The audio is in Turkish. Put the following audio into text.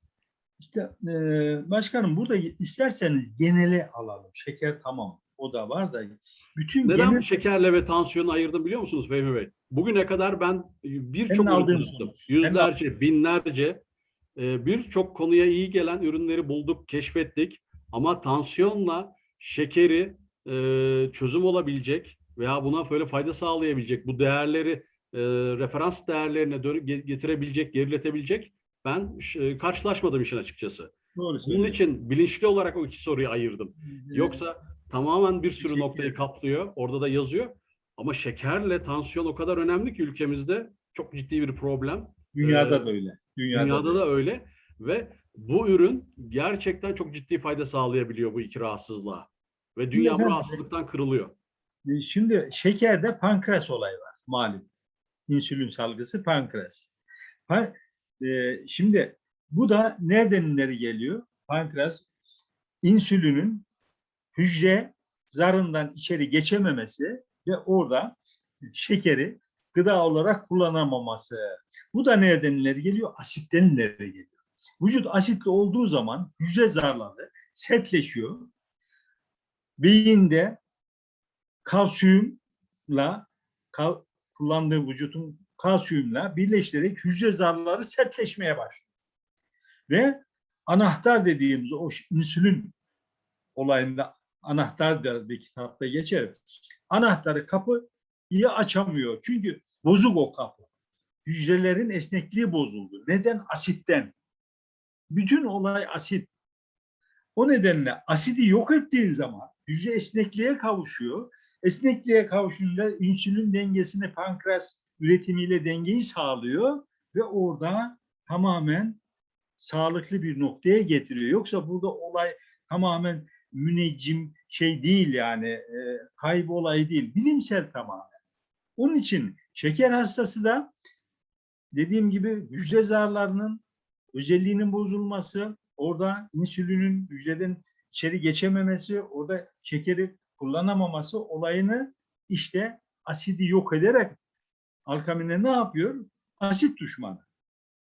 İşte e, başkanım burada isterseniz geneli alalım. Şeker tamam o da var da bütün Neden genel şekerle ve tansiyonu ayırdım biliyor musunuz Fehmi Bey? Bugüne kadar ben birçok aldığın tanıttım. sonuç. Yüzlerce, binlerce e, birçok konuya iyi gelen ürünleri bulduk, keşfettik. Ama tansiyonla şekeri e, çözüm olabilecek veya buna böyle fayda sağlayabilecek, bu değerleri e, referans değerlerine dönüp getirebilecek, geriletebilecek ben e, karşılaşmadım işin açıkçası. doğru Bunun için bilinçli olarak o iki soruyu ayırdım. Yoksa tamamen bir sürü noktayı kaplıyor. Orada da yazıyor. Ama şekerle tansiyon o kadar önemli ki ülkemizde çok ciddi bir problem. Dünyada Ee, da öyle. Dünyada, Dünyada da. da öyle ve bu ürün gerçekten çok ciddi fayda sağlayabiliyor bu iki rahatsızlığa. Ve dünya bu rahatsızlıktan kırılıyor. E, Şimdi şekerde pankreas olayı var malum. İnsülin salgısı pankreas. Pa- e, şimdi bu da nereden geliyor? Pankreas insülinin hücre zarından içeri geçememesi ve orada şekeri gıda olarak kullanamaması. Bu da nereden geliyor? Asitten ileri geliyor. Vücut asitli olduğu zaman hücre zarları sertleşiyor. Beyinde kalsiyumla kal, kullandığı vücutun kalsiyumla birleştirerek hücre zarları sertleşmeye başlıyor. Ve anahtar dediğimiz o insülin olayında anahtar der bir kitapta geçer. Anahtarı kapıyı açamıyor. Çünkü bozuk o kapı. Hücrelerin esnekliği bozuldu. Neden? Asitten. Bütün olay asit. O nedenle asidi yok ettiğin zaman hücre esnekliğe kavuşuyor. Esnekliğe kavuşunca insülin dengesini pankreas üretimiyle dengeyi sağlıyor ve orada tamamen sağlıklı bir noktaya getiriyor. Yoksa burada olay tamamen müneccim şey değil yani e, olayı değil. Bilimsel tamamen. Onun için şeker hastası da dediğim gibi hücre zarlarının özelliğinin bozulması, orada insülinin hücreden içeri geçememesi, orada şekeri kullanamaması olayını işte asidi yok ederek Alkamine ne yapıyor? Asit düşmanı.